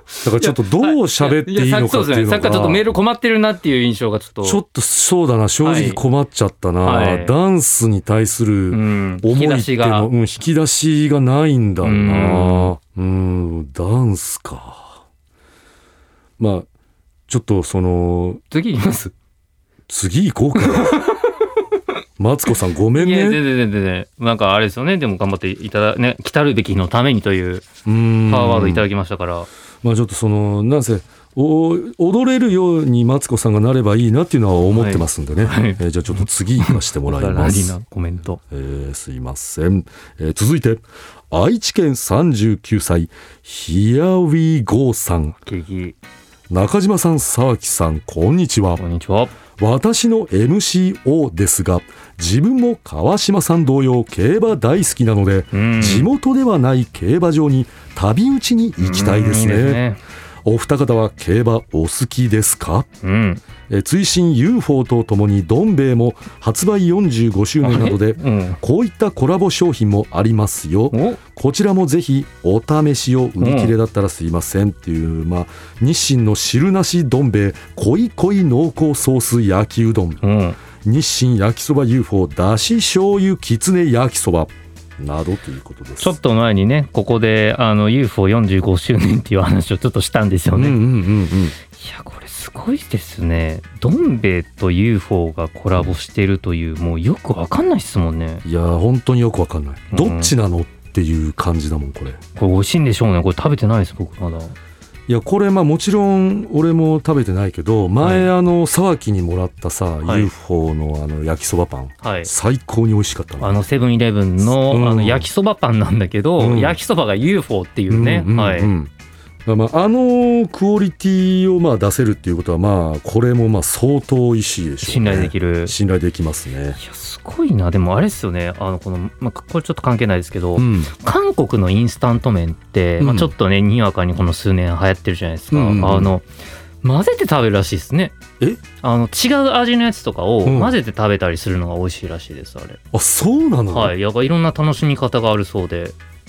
だからちょっとどう喋っていいのかっていうのがさっきちょっとメール困ってるなっていう印象がちょっと。ちょっとそうだな正は直い困っちゃったな、はいダンスに対すうるん、思い引き出っていしうの、がうん、引き出しがないんだなうんダンスかまあちょっとその次いきます次行こう かマツコさんごめんいや、全ね然全然全然。なんかあれですよね。でも頑張っていただ、ね、来たるべきのためにといううんパワーワードいただきましたから。まあちょっとそのなんせお踊れるようにマツコさんがなればいいなっていうのは思ってますんでね、はいはいえーじゃあちょっと次行かしてもらいまラリすー なコメント。えーすいません、えー続いて愛知県39歳 Here we go さんケーキ。中島さん沢木さんこんにちはこんにちは。私の MCO ですが自分も川島さん同様競馬大好きなので、うん地元ではない競馬場に旅打ちに行きたいですねうんいいですね。お二方は競馬お好きですかうん。えー追伸 UFO とともにどん兵衛も発売45周年などでうん。こういったコラボ商品もありますよおこちらもぜひお試しを売り切れだったらすいませんっていう、まあ、日清の汁なしどん兵衛濃い濃い濃厚ソース焼きうどんうん。日清焼きそば UFO だし醤油きつね焼きそばなどということですちょっと前にね、ここで、あの、UFO45 周年っていう話をちょっとしたんですようんね。ういんうんうんや、これすごいですね。どん兵衛と UFO がコラボしてるという、もうよくわかんないですもんね。いやー本当によくわかんない、うんどっちなのっていう感じだもんこれこれ美味しいんでしょうね。これ食べてないです、僕まだ。いやこれまあもちろん俺も食べてないけど前あの沢木にもらったさ、はい UFO のあの焼きそばパンはい。最高に美味しかったなあのセブンイレブンの,、うんあの焼きそばパンなんだけど、うん焼きそばが UFO っていうね、うんうんうんはい、だからまあ、あのクオリティをまあ出せるっていうことはまあこれもまあ相当美味しいでしょう信ね頼できる。信頼できますねいやすごいなでもあれですよねあのこの、まあ、これちょっと関係ないですけど、うん韓国のインスタント麺って、まうあ、んちょっとねにわかにこの数年流行ってるじゃないですか、うんうんうんあの混ぜて食べるらしいですねえあの違う味のやつとかをうん混ぜて食べたりするのが美味しいらしいですあれ、あそうなの、はいやっぱいろんな楽しみ方があるそうで